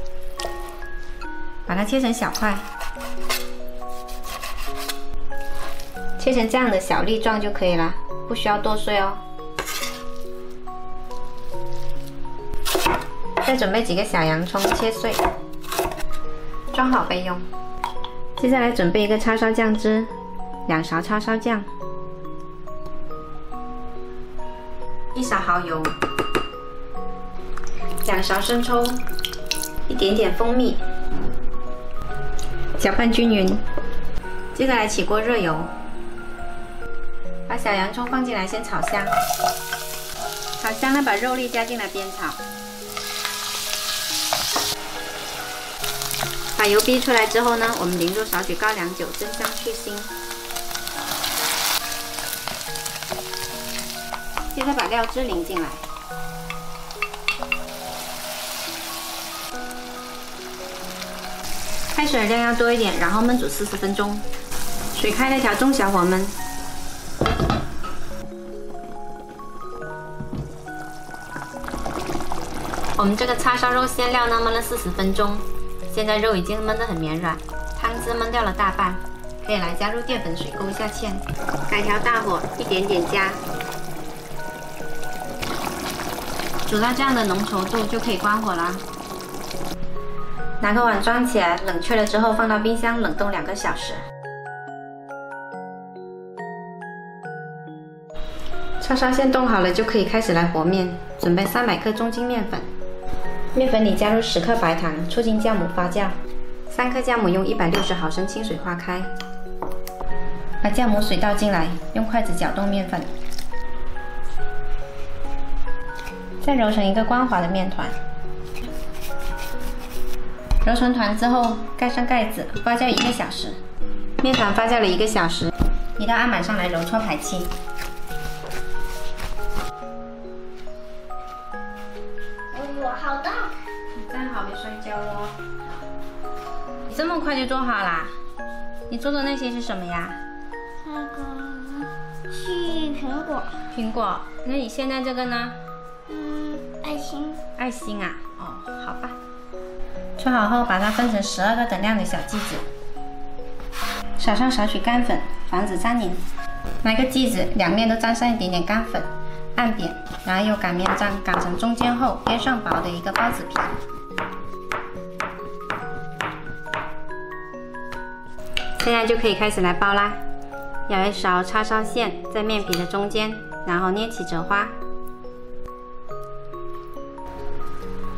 把它切成小块，切成这样的小粒状就可以了，不需要剁碎哦。再准备几个小洋葱，切碎，装好备用。接下来准备一个叉烧酱汁，两勺叉烧酱。一勺蚝油，两勺生抽，一点点蜂蜜，搅拌均匀。接下来起锅热油，把小洋葱放进来，先炒香。炒香了，把肉粒加进来煸炒。把油逼出来之后呢，我们淋入少许高粱酒，增香去腥。再把料汁淋进来，开水量要多一点，然后焖煮四十分钟，水开了调中小火焖。我们这个叉烧肉馅料呢焖了四十分钟，现在肉已经焖得很绵软，汤汁焖掉了大半，可以来加入淀粉水勾一下芡，改调大火，一点点加。煮到这样的浓稠度就可以关火啦。拿个碗装起来，冷却了之后放到冰箱冷冻两个小时。叉烧馅冻好了，就可以开始来和面。准备三百克中筋面粉，面粉里加入十克白糖，促进酵母发酵。三克酵母用一百六十毫升清水化开，把酵母水倒进来，用筷子搅动面粉。再揉成一个光滑的面团，揉成团之后盖上盖子，发酵一个小时。面团发酵了一个小时，移到案板上来揉搓排气。哇，好大！你站好，别摔跤哦。你这么快就做好啦？你做的那些是什么呀？那个是苹果。苹果。那你现在这个呢？嗯，爱心，爱心啊，哦，好吧。搓好后，把它分成十二个等量的小剂子，撒上少许干粉，防止粘黏。拿个剂子，两面都沾上一点点干粉，按扁，然后用擀面杖擀成中间厚、边上薄的一个包子皮。现在就可以开始来包啦。舀一勺叉烧馅在面皮的中间，然后捏起折花。